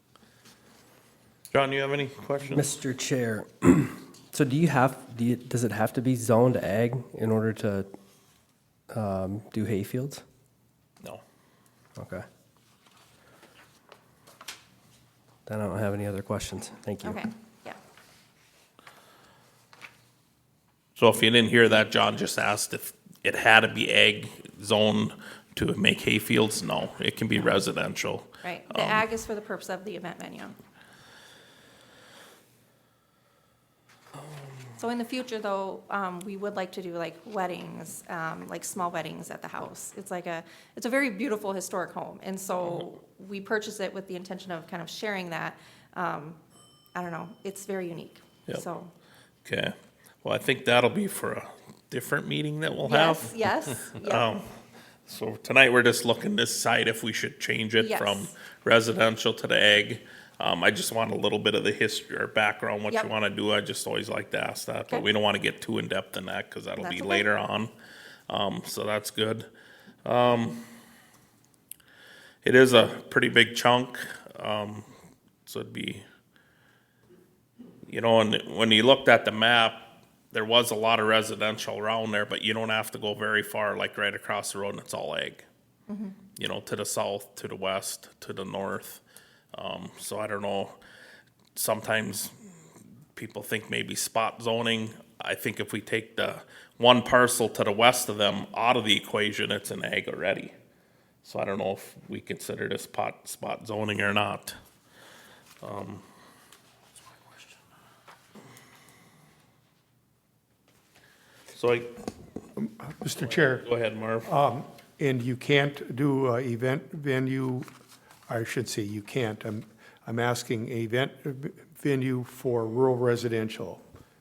John, you have any questions? Mr. Chair, so do you have, do you, does it have to be zoned ag in order to, um, do hayfields? No. Okay. Then I don't have any other questions. Thank you. Okay, yeah. So if you didn't hear that, John just asked if it had to be egg zone to make hay fields. No, it can be residential. Right, the ag is for the purpose of the event venue. So in the future, though, um, we would like to do like weddings, um, like small weddings at the house. It's like a, it's a very beautiful historic home, and so we purchased it with the intention of kind of sharing that. Um, I don't know, it's very unique, Yep. so. Okay. Well, I think that'll be for a different meeting that we'll Yes, have. yes, yeah, Um, so tonight, we're just looking to decide if we should change it Yes. from residential to the ag. Um, I just want a little bit of the history or background, what you Yep. wanna do. I just always like to ask that, but Okay. we don't wanna get too in-depth in that, cause that'll be That's okay. later on. Um, so that's good. Um, it is a pretty big chunk, um, so it'd be, you know, and when you looked at the map, there was a lot of residential around there, but you don't have to go very far, like right across the road and it's all ag. Mm-hmm. You know, to the south, to the west, to the north. Um, so I don't know, sometimes people think maybe spot zoning. I think if we take the one parcel to the west of them out of the equation, it's an ag already. So I don't know if we consider this pot, spot zoning or not. Um, So I, Mr. Chair, go ahead, Marv. and you can't do uh, event venue, I should say, you can't. I'm, I'm asking event venue for rural residential,